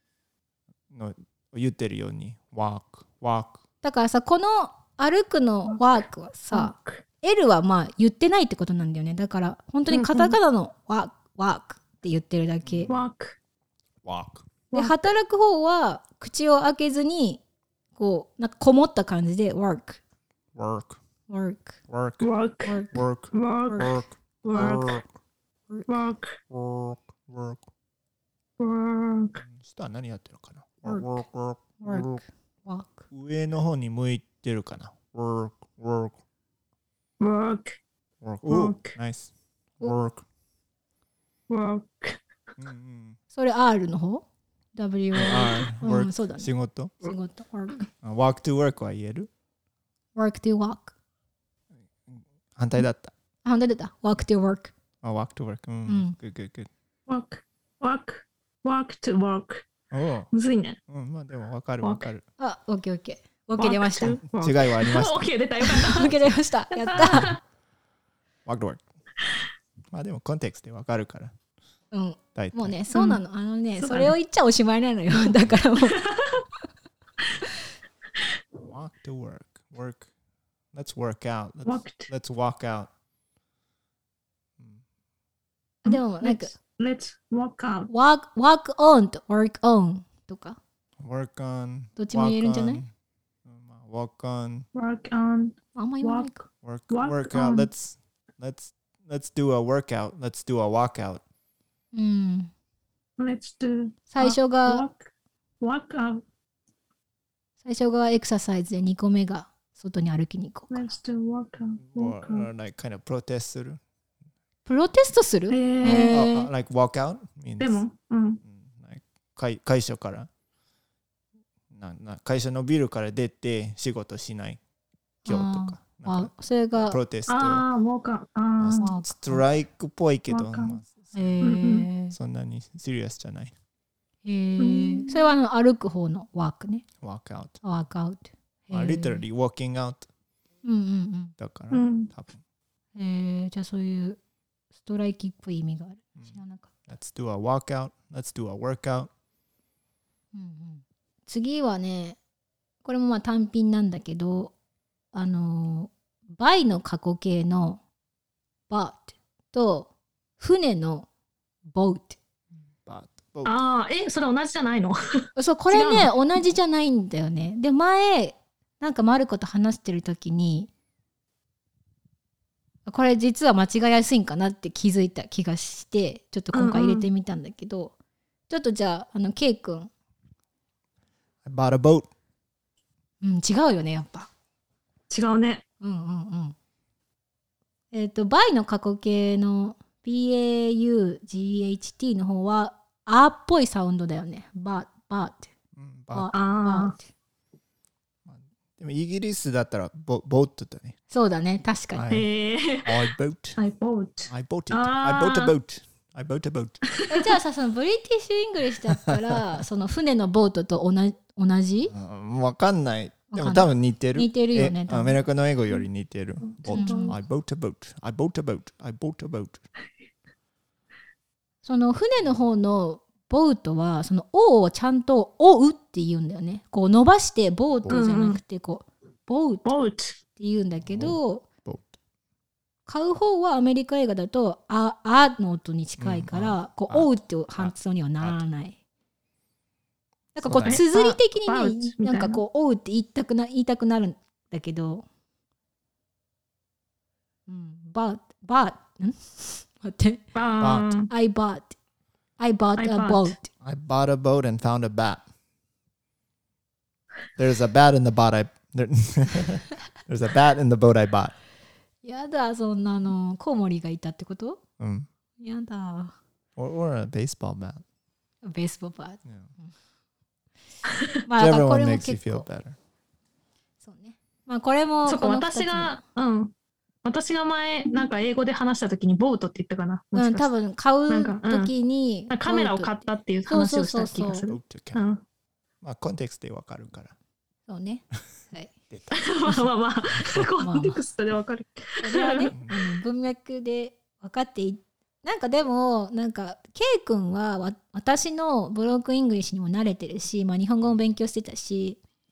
の言ってるように WALK、WALK。だからさこの歩くのワークはさワーク L はまあ言ってないってことなんだよねだから本当にカタカナのワークワークって言ってるだけワーク WALK。でワーク働く方は口を開けずにこうなんかこもった感じで work work, work work, ワーク work work, ワーク work, ワーク work, ワーク work, work. ワーク下は何やってるかな Work ?work, work, work work. work 上の方に向いてるかな ?work, work, ワーク work. お Work ナイス。お work. ワークうんうんそれ R の方 ?W は R うん work そうだね仕事仕事 work あ Uh, walk to work は言える work to walk 反対だった。あ本当出た walk to work あ、walk to work。ううんん。good, good, good. ワークワークワーク to ワークおむずいねううん、まあでもわかる Walk わかる。あ OKOK OK 出ました OK 違いはあり まし た。OK 出たよかった出ましたやった walk to work。まあでもコンテクストでわかるから。うん大体もう。ね、そうなの。あのね、そうそだねれを言っちゃおしまいなのよ。だからもう、 walk to work. work. Let's work out. Let's, Walked. let's walk out. うんでもなんか、 Let's walk out. work, work on と work on とか。 work on. どっちも言えるんじゃない walk on うんまあ walk on. Work on. あんま言わないか。 Walk. work, Walk work on. out. Let's, let's, let's do a workout. Let's do a walkout. うん。 Let's do. 最初が、 Walk. Walk out. 最初がエクササイズで2個目が外に歩きに行こうか。 Let's do walk out. Or, Walk out. or like kind of protest する。プロテストするえー、へー Uh, uh, like walkout means. でも、うん。うんなんか会会社からなな会社のビルから出て仕事しない今日とかなんあか、それがプ、ロテストああ、walk out. あスあ、あストライクっぽいけど、わかんまえうーんあ、そんなにシリアスじゃないえーうんそれはあの歩く方のワークね。 walkout、ワークアウト。まあ、へー literally walking out うんうんだから、うん。多分うん。えーじゃあそういうストライキっぽい意味がある。うん知らなかった。 Let's do a walkout Let's do a workout うんうん次はねこれもまあ単品なんだけどあのー「by」の過去形の「but」と船の boat。バーボーああ、え、それ同じじゃないのそうこれね同じじゃないんだよねで前なんかマルコと話してる時にこれ実は間違いやすいんかなって気づいた気がしてちょっと今回入れてみたんだけど、ちょっとじゃああの K 君、バラボーうん、違うよねやっぱ違うね。うんうんうんえっ、と by の過去形の BAUGHT の方は「あ」っぽいサウンドだよね「ば」「ば」ってうん「バば」「ば」あってでもイギリスだったらボボートだね。そうだね確かにあ、はへい、え I boat. I bought. I bought it. あ I ー bought a boat. I bought a boat. えじゃあさそのブリティッシュ・イングリッシュだったらその船のボートと同じ同じうんわかんない。でもわか多分似てる。似てるよねえ多分アメリカの英語より似てる。うん Boat. I bought a boat. I bought a boat. I bought a boat. その船の方のボートはその「O」をちゃんと「おう」って言うんだよねこう伸ばしてボートじゃなくてこう「ボート」っ Boat. て言うんだけどボート買う方はアメリカ映画だと「あ」あの音に近いから、こう「あおう」って発音にはならない。なんかこそうだうね綴り的バウにツねみたいななんかこう「おう」って言いたくな言いたくなるんだけどうん、バー、バー、ん待って。バーン I bought, I bought I a bought. boat. I bought a boat and found a bat. There's a bat in the boat I there- There's a bat in the boat I bought. やだ、そんなの。コウモリがいたってことうんやだ。Mm. Or, or a baseball bat. ベースボーバー。 Yeah. まあ、だから Whichever こ one れも makes you 結 feel 構。 better. そうね。まあ、これもそっか、この二つ私が、うん。私が前、なんか英語で話したときに、ボートって言ったかな。もうしん、かして多分買なんうかうん時に。なんかカメラを買ったっていうそう話そうをしそうたそ気うがする。 Boat to う Ah. count. ん。まあコンテクストでわかるから。そうね。はい。出た ま あまあまあ、コンテクストでわかる。それはね、あの文脈で分かっていなんかでもなんか K 君はわ私のブロークンイングリッシュにも慣れてるし、まあ、日本語も勉強してたし